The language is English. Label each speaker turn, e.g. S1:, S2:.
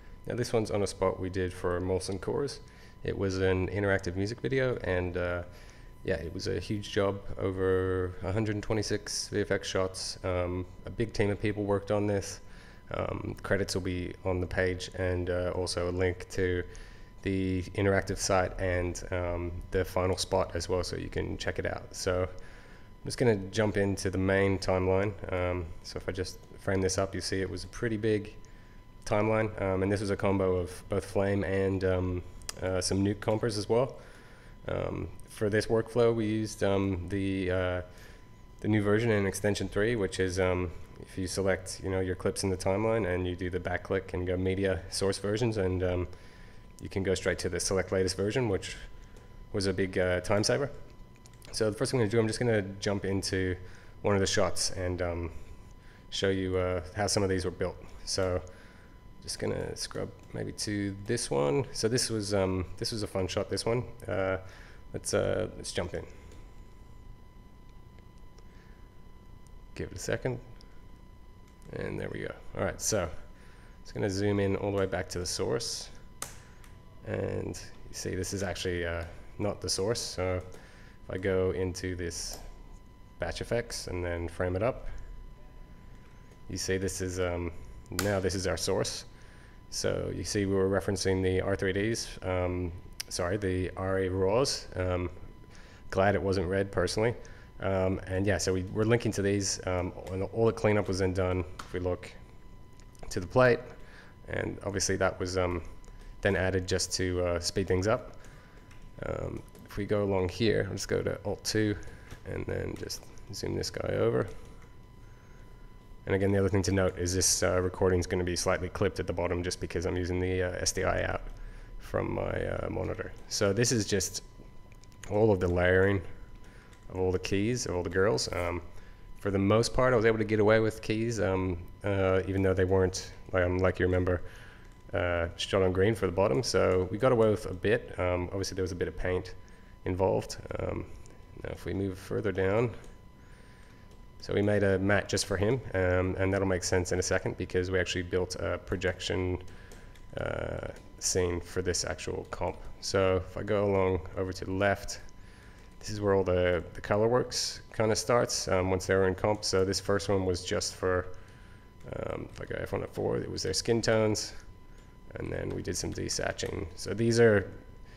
S1: Now this one's on a spot we did for Molson Coors. It was an interactive music video and uh, yeah, it was a huge job, over 126 VFX shots. Um, a big team of people worked on this. Um, credits will be on the page and uh, also a link to the interactive site and um, the final spot as well so you can check it out. So I'm just going to jump into the main timeline. Um, so if I just frame this up, you see it was a pretty big timeline, um, and this was a combo of both Flame and um, uh, some Nuke compers as well. Um, for this workflow, we used um, the uh, the new version in Extension 3, which is um, if you select you know your clips in the timeline and you do the back click and go Media Source Versions, and you can go straight to the Select Latest version, which was a big uh, time saver. So the first thing I'm going to do, I'm just going to jump into one of the shots and um, show you uh, how some of these were built. So just going to scrub maybe to this one. So this was um, this was a fun shot. This one. Uh, let's uh, let's jump in. Give it a second. And there we go. All right. So it's going to zoom in all the way back to the source. And you see this is actually uh, not the source. So if I go into this batch effects and then frame it up, you see this is, um, now this is our source. So you see we were referencing the R3Ds, um, sorry, the ARRIRAWs. Um, glad it wasn't red personally. Um, and yeah, so we, we're linking to these. Um, all the cleanup was then done. If we look to the plate, and obviously that was um, then added just to uh, speed things up. Um, if we go along here, let's go to Alt 2 and then just zoom this guy over. And again, the other thing to note is this uh, recording is going to be slightly clipped at the bottom just because I'm using the uh, SDI out from my uh, monitor. So this is just all of the layering of all the keys of all the girls. Um, for the most part, I was able to get away with keys, um, uh, even though they weren't, um, like you remember, uh, shot on green for the bottom. So we got away with a bit. Um, obviously, there was a bit of paint involved. Um, now if we move further down, so we made a matte just for him, um, and that'll make sense in a second because we actually built a projection uh, scene for this actual comp. So if I go along over to the left, this is where all the, the color works kind of starts um, once they're in comp. So this first one was just for, um, if I go F1 at 4, it was their skin tones, and then we did some desatching. So these are